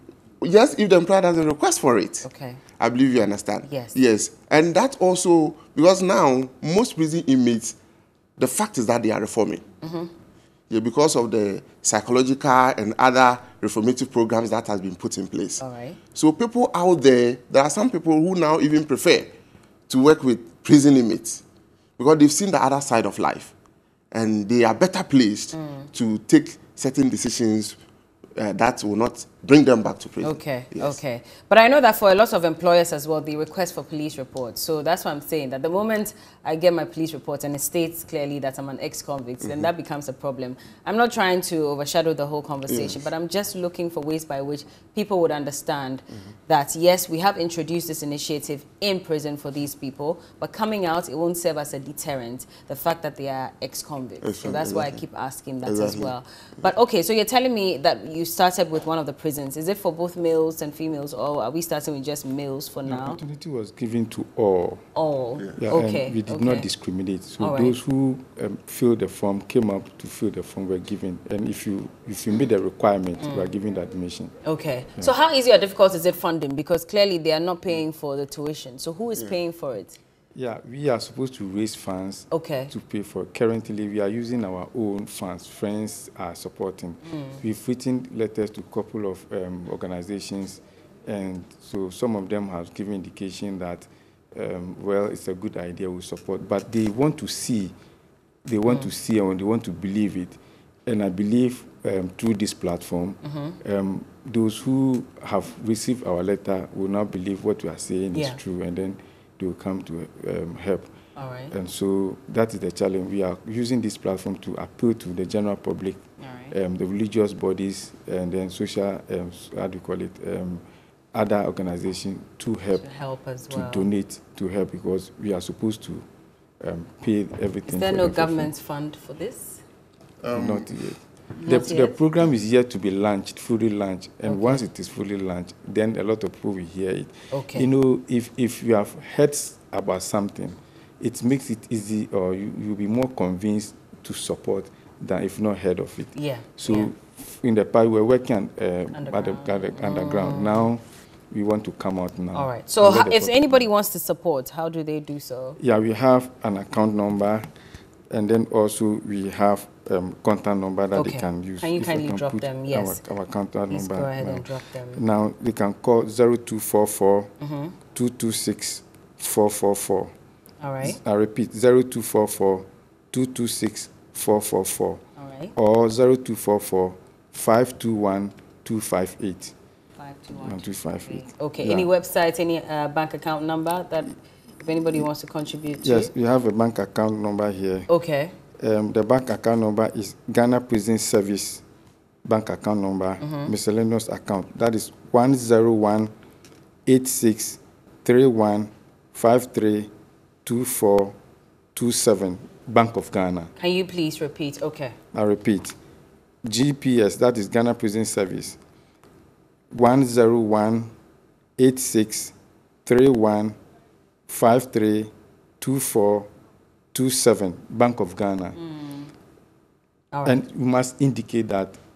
Yes, if the employer doesn't request for it. Okay. I believe you understand. Yes. Yes. And that also, because now most prison inmates, the fact is that they are reforming. Mm-hmm. Yeah, because of the psychological and other reformative programs that has been put in place. All right. So people out there, there are some people who now even prefer to work with prison inmates because they've seen the other side of life and they are better placed Mm. to take certain decisions uh, that will not bring them back to prison. Okay, Yes. okay. But I know that for a lot of employers as well, they request for police reports. So that's what I'm saying, that the moment I get my police report and it states clearly that I'm an ex-convict, then mm-hmm. that becomes a problem. I'm not trying to overshadow the whole conversation, but I'm just looking for ways by which people would understand mm-hmm. that, yes, we have introduced this initiative in prison for these people, but coming out, it won't serve as a deterrent, the fact that they are ex-convicts. So Exactly, that's why I keep asking that as well. But okay, so you're telling me that you started with one of the prisons. Is it for both males and females, or are we starting with just males for The now? opportunity was given to all. All. Yeah, okay. we did okay. not discriminate. So All right. those who um, filled the form came up to fill the form were given. And if you if you meet the requirement, you are Mm. given the admission. Okay. So how easy or difficult is it funding? Because clearly they are not paying for the tuition. So who is paying for it? Yeah, we are supposed to raise funds Okay. to pay for. it. Currently, we are using our own funds. Friends are supporting. Mm. We've written letters to a couple of um, organizations, and so some of them have given indication that, um, well, it's a good idea. We support, but they want to see, they want to see, and they want to believe it. And I believe um, through this platform, um, those who have received our letter will now believe what we are saying Yeah. is true, and then they will come to um, help. All right. And so that is the challenge. We are using this platform to appeal to the general public, All right. um, the religious bodies, and then social, um, how do you call it, um, other organizations to help, To help as to well. donate to help because we are supposed to um, pay everything. Is there no them government fund for this? Not yet. The, the program is yet to be launched, fully launched, and once it is fully launched, then a lot of people will hear it. Okay. You know, if, if you have heard about something, it makes it easy, or you you'll be more convinced to support than if not heard of it. Yeah. So yeah. in the past, we were working uh, Underground. at the underground. Now we want to come out now. All right. So and let ho- the if anybody wants to support, how do they do so? yeah, we have an account number, and then also we have um, contact number that Okay. they can use. Can you kindly drop them? Yes. Our, our contact Please number. go ahead now. and drop them. Now they can call 0244 Mm-hmm. 226 444. All right. I repeat 0244 226 444 All right. or 0244 521 258. Five, two, one, One, two, two, five, three. eight. Okay. Yeah. Any website, any uh, bank account number that if anybody wants to contribute to? Yes, we have a bank account number here. Okay. Um, the bank account number is Ghana Prison Service bank account number, Mm-hmm. miscellaneous account. That is 101 86 31 53 24 27, Bank of Ghana. Can you please repeat? Okay. I repeat, GPS, that is Ghana Prison Service, 101 86 31 53 24 27, Bank of Ghana. Mm. All right. And you must indicate that